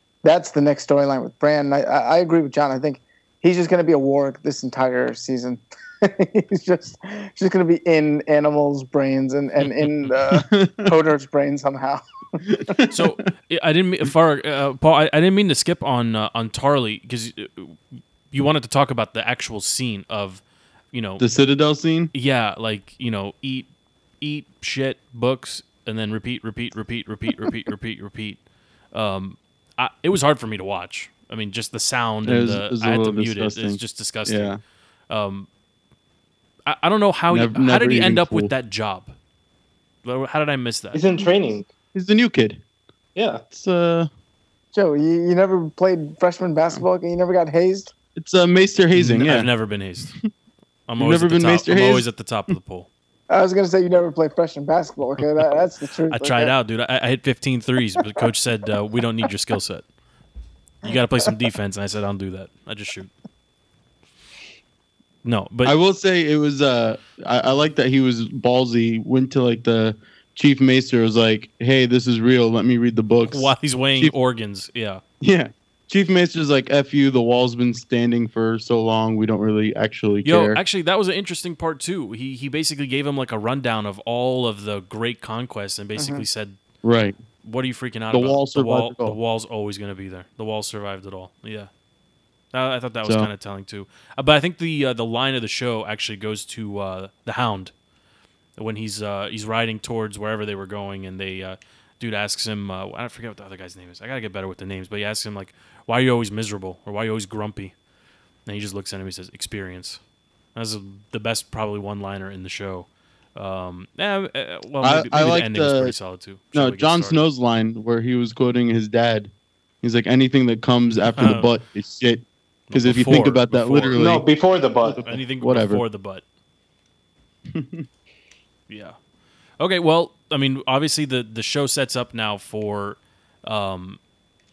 that's the next storyline with Bran. I, I I agree with John. I think he's just going to be a warg this entire season. he's just just going to be in animals' brains and and in uh, Hodor's brain somehow. So I- I didn't mean, far uh, Paul. I, I didn't mean to skip on uh, on Tarly because you wanted to talk about the actual scene of, you know, the Citadel scene. yeah, like you know, eat, eat shit, books, and then repeat, repeat, repeat, repeat, repeat, repeat, repeat. Um, I, it was hard for me to watch. I mean, just the sound It and was- the it was a I had to little mute it. It's just disgusting. Yeah. Um, I, I don't know how Nev- he, how did he end even up with that job. How did I miss that? He's in training. He's the new kid. Yeah. It's uh Joe, you, you never played freshman basketball? and You never got hazed? it's uh Maester hazing, N- yeah. I've never been hazed. I'm You've always never at the been top. Maester I'm hazed? always at the top of the pool. I was gonna say you never played freshman basketball. Okay, that, that's the truth. I okay? tried out, dude. I, I hit 15 threes, but coach said uh, we don't need your skill set. You got to play some defense, and I said I don't do that. I just shoot. No, but I will say it was uh I, I like that he was ballsy, went to like the chief maester was like, Hey, this is real, let me read the books. while he's weighing Chief- organs, yeah. Yeah. Chief Maester's like, F you, the wall's been standing for so long, we don't really actually Yo, care. actually, that was an interesting part too. He he basically gave him like a rundown of all of the great conquests, and basically said, right. "What are you freaking out The about? wall the survived wall, it all." the wall's always going to be there. The wall survived it all." Yeah, I, I thought that was So- kind of telling too. Uh, but I think the uh, the line of the show actually goes to uh, the Hound when he's uh, he's riding towards wherever they were going, and they uh, dude asks him, uh, I forget what the other guy's name is. I gotta get better with the names, but he asks him like, "Why are you always miserable?" or "Why are you always grumpy?" And he just looks at him. And he says, "Experience." That's the best probably one liner in the show. Um, eh, eh, well, I- maybe, I maybe like the ending was pretty solid too. No, Shall we get Jon? Snow's line where he was quoting his dad. He's like, anything that comes after the Uh, butt is shit. Because if you think Before- about that before. literally, No, before the butt. anything Whatever. before the butt. Yeah. Okay. Well, I mean, obviously the the show sets up now for, um,